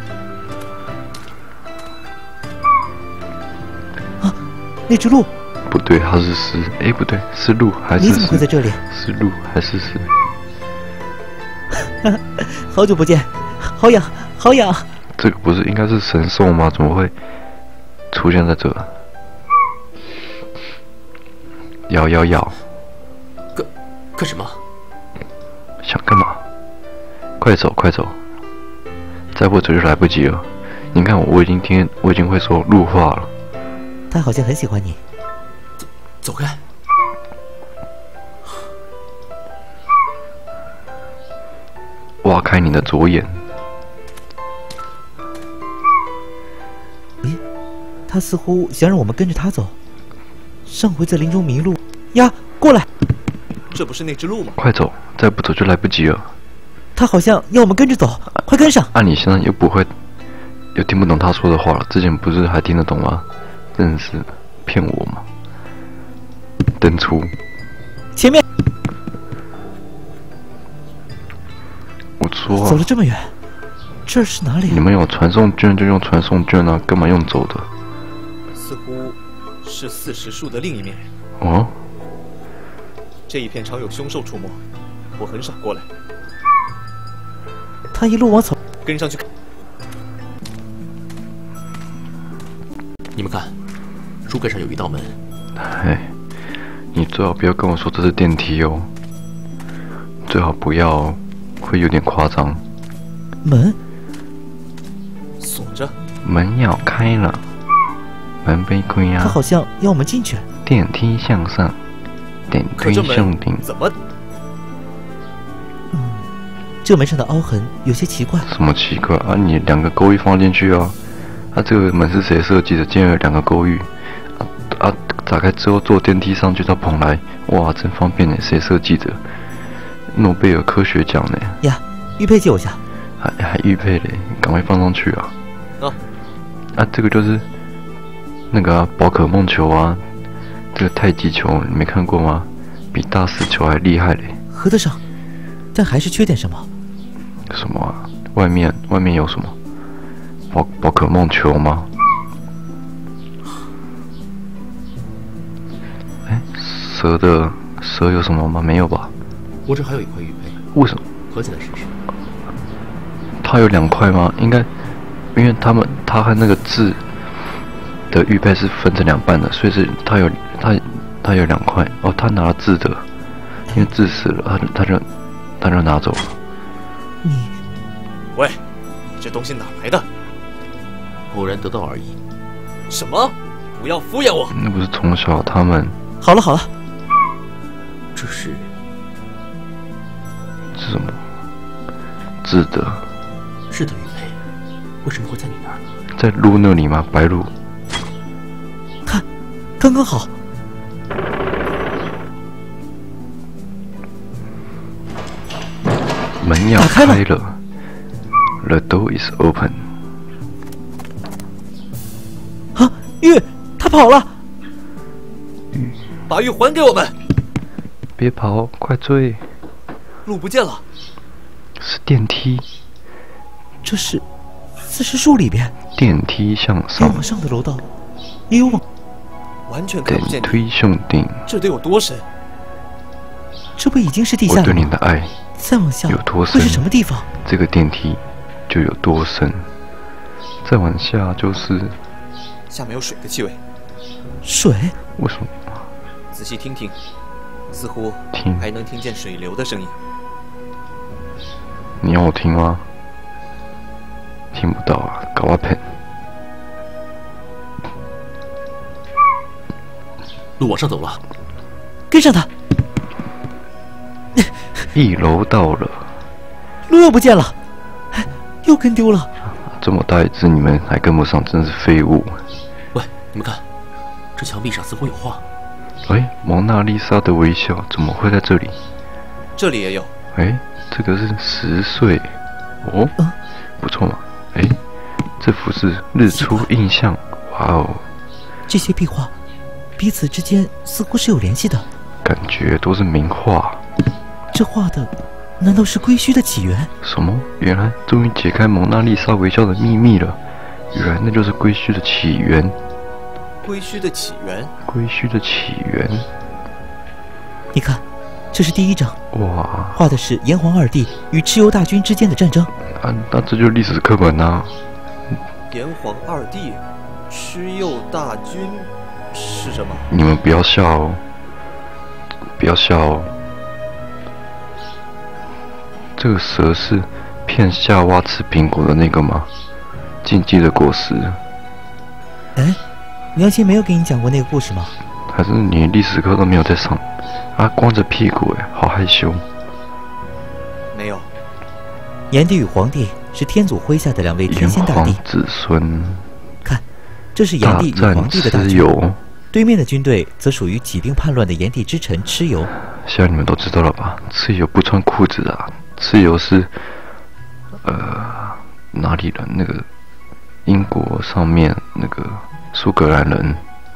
那只鹿，不对，它是狮。哎，不对，是鹿还是？你怎么会在这里？是鹿还是狮？好久不见，好痒，好痒。这个不是应该是神兽吗？怎么会出现在这？咬咬咬！干干什么？想干嘛？快走，快走！再不走就来不及了。你看我，我已经听，我已经会说鹿话了。他好像很喜欢你。走，开！挖开你的左眼。咦，他似乎想让我们跟着他走。上回在林中迷路，呀，过来！这不是那只鹿吗？快走，再不走就来不及了。他好像要我们跟着走，快跟上！按你现在又不会，又听不懂他说的话了。之前不是还听得懂吗？真是骗我吗？登出。前面。我说。走了这么远，这是哪里？你们有传送卷就用传送卷啊，干嘛用走的？似乎是四十树的另一面。哦。这一片常有凶兽出没，我很少过来。他一路往草，跟上去。你们看。树干上有一道门。哎，你最好不要跟我说这是电梯哦。最好不要，会有点夸张。门锁着。门要开了，门被关啊。他好像要我们进去。电梯向上，电梯向顶。怎么？嗯，这门上的凹痕有些奇怪。什么奇怪啊？你两个勾玉放进去啊？啊，这个门是谁设计的？竟然有两个勾玉。啊！打开之后坐电梯上去到蓬莱，哇，真方便呢！谁设计的？诺贝尔科学奖呢？呀，玉佩借我一下。还还玉佩嘞，赶快放上去啊！啊啊，这个就是那个宝可梦球啊，这个太极球你没看过吗？比大师球还厉害嘞！合得上，但还是缺点什么？什么啊？外面外面有什么？宝宝可梦球吗？蛇的蛇有什么吗？没有吧？我这还有一块玉佩，为什么？合起来试试。它有两块吗？应该，因为他们他和那个字的玉佩是分成两半的，所以是他有他他有两块哦。他拿了字的，因为字死了，他就他就他就拿走了。你，喂，你这东西哪来的？偶然得到而已。什么？不要敷衍我！那不是从小他们……好了好了，这是是什么？字的。是的，玉佩，为什么会在你那儿？在鹿那里吗？白鹿。看，刚刚好。门要开了。The door is open。啊，玉，他跑了。玉，把玉还给我们。别跑，快追。路不见了。是电梯。这是四十树里边。电梯向上。往上的楼道也有往。完全看不见。电梯兄弟。这得有多深？这不已经是地下了我对你的爱。再往下有多深？会是什么地方？这个电梯就有多深。再往下就是。下面有水的气味。水？为什么？仔细听听，似乎听还能听见水流的声音。你要我听吗？听不到啊，搞我喷！路往上走了，跟上他。一楼到了，路又不见了，又跟丢了。这么大一只，你们还跟不上，真是废物！喂，你们看，这墙壁上似乎有画。哎，蒙娜丽莎的微笑怎么会在这里？这里也有。哎，这个是十岁，哦，嗯、不错嘛。哎，这幅是日出印象，哇哦！这些壁画彼此之间似乎是有联系的，感觉都是名画。这画的难道是归墟的起源？什么？原来终于解开蒙娜丽莎微笑的秘密了，原来那就是归墟的起源。归墟的起源？归墟的起源？你看。这是第一章，哇，画的是炎黄二帝与蚩尤大军之间的战争。啊，那这就是历史课本呐。炎黄二帝，蚩尤大军是什么？你们不要笑哦，不要笑哦。这个蛇是骗夏娃吃苹果的那个吗？禁忌的果实。哎，娘亲没有给你讲过那个故事吗？还是你历史课都没有在上？啊，光着屁股哎，好害羞。没有。炎帝与黄帝是天祖麾下的两位天仙大帝子孙。看，这是炎帝与黄帝的大军。对面的军队则属于起兵叛乱的炎帝之臣蚩尤。现在你们都知道了吧？蚩尤不穿裤子啊！蚩尤是，呃，哪里人？那个英国上面那个苏格兰人。